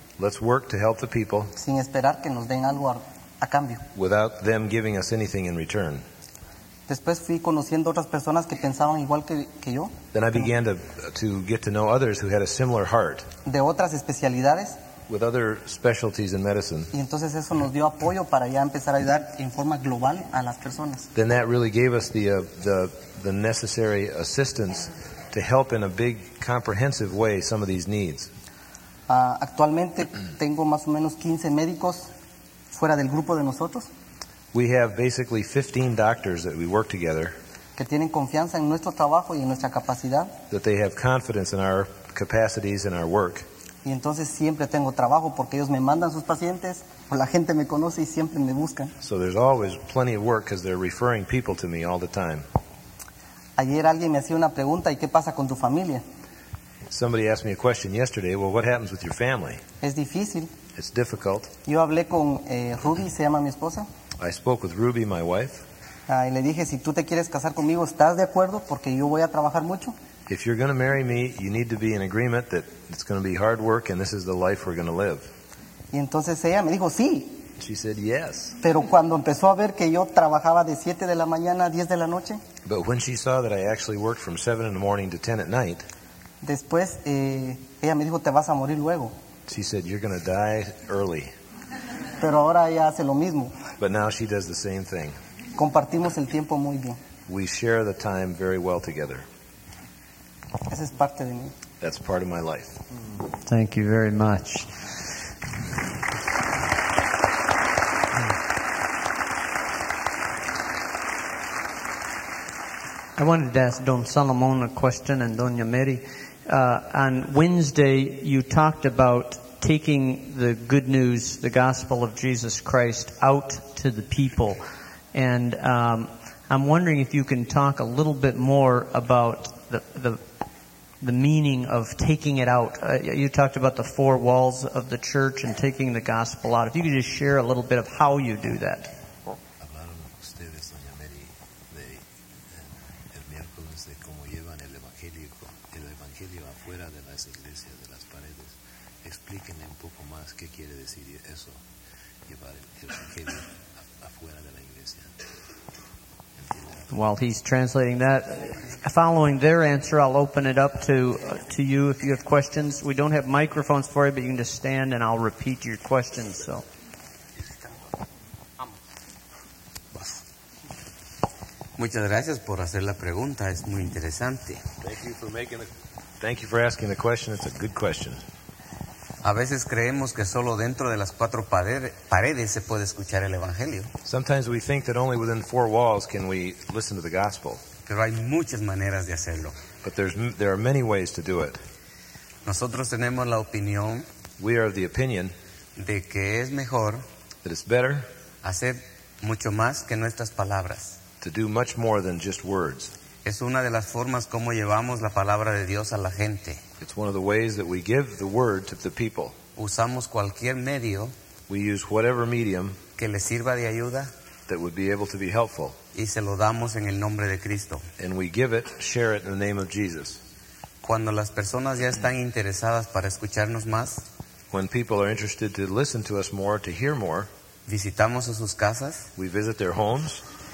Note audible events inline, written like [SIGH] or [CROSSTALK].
Let's work to help the people sin esperar que nos den algo a, a cambio. without them giving us anything in return. Después fui conociendo otras personas que pensaban igual que, que yo, Then I began to, to get to know others who had a similar heart de otras especialidades, with other specialties in medicine. y entonces eso nos dio apoyo para ya empezar a ayudar en forma global a las personas. then that really gave us the, uh, the, the necessary assistance to help in a big, comprehensive way some of these needs. Ah, actualmente tengo más o menos 15 médicos fuera del grupo de nosotros We have basically 15 doctors that we work together que tienen confianza en nuestro trabajo y en nuestra capacidad, that they have confidence in our capacities and our work. y entonces siempre tengo trabajo porque ellos me mandan sus pacientes, [LAUGHS] o la gente me conoce y siempre me buscan. So there's always plenty of work because they're referring people to me all the time. Ayer alguien me hacía una pregunta, ¿y qué pasa con tu familia? Somebody asked me a question yesterday. Well, what happens with your family? Es difícil. It's difficult. Yo hablé con eh, Ruby, se llama mi esposa, I spoke with Ruby, my wife, ah, y le dije, si tú te quieres casar conmigo, ¿estás de acuerdo? Porque yo voy a trabajar mucho. if you're going to marry me, you need to be in agreement that it's going to be hard work and this is the life we're going to live. Y entonces ella me dijo, sí, She said, yes. pero cuando empezó a ver que yo trabajaba de 7 de la mañana a 10 de la noche, But when she saw that I actually worked from 7 in the morning to 10 at night, después eh, ella me dijo, te vas a morir luego. she said, you're going to die early. Pero ahora ella hace lo mismo. But now she does the same thing. Compartimos el tiempo muy bien. We share the time very well together. Esa es parte de mí. That's part of my life. Thank you very much. I wanted to ask Don Salomon a question and Dona Mary. Uh, on Wednesday, you talked about taking the good news, the gospel of Jesus Christ, out to the people. And um, I'm wondering if you can talk a little bit more about the, the the meaning of taking it out. Uh, you talked about the four walls of the church and taking the gospel out. If you could just share a little bit of how you do that. Hablaron ustedes, doña Mary, de, eh, el miércoles de cómo llevan el evangelio, el evangelio afuera de las iglesias, de las paredes. Explíquenle un poco más qué quiere decir eso, llevar el evangelio a- afuera de la iglesia. ¿Entienden? While he's translating that, following their answer, I'll open it up to uh, to you if you have questions. We don't have microphones for you, but you can just stand and I'll repeat your questions. So. Muchas gracias por hacer la pregunta, es muy interesante. Thank you for making the, thank you for asking the question. It's a good question. A veces creemos que solo dentro de las cuatro pader- paredes se puede escuchar el Evangelio, Sometimes we think that only within four walls can we listen to the gospel, pero hay muchas maneras de hacerlo. but there's m- there are many ways to do it. Nosotros tenemos la opinión We are of the opinion de que es mejor that it's better hacer mucho más que nuestras palabras. to do much more than just words. Es una de las formas como llevamos la palabra de Dios a la gente. It's one of the ways that we give the word to the people. Usamos cualquier medio We use whatever medium que les sirva de ayuda that would be able to be helpful, y se lo damos en el nombre de Cristo. and we give it, share it in the name of Jesus. Cuando las personas ya están interesadas para escucharnos más, When people are interested to listen to us more, to hear more, visitamos a sus casas, we visit their homes.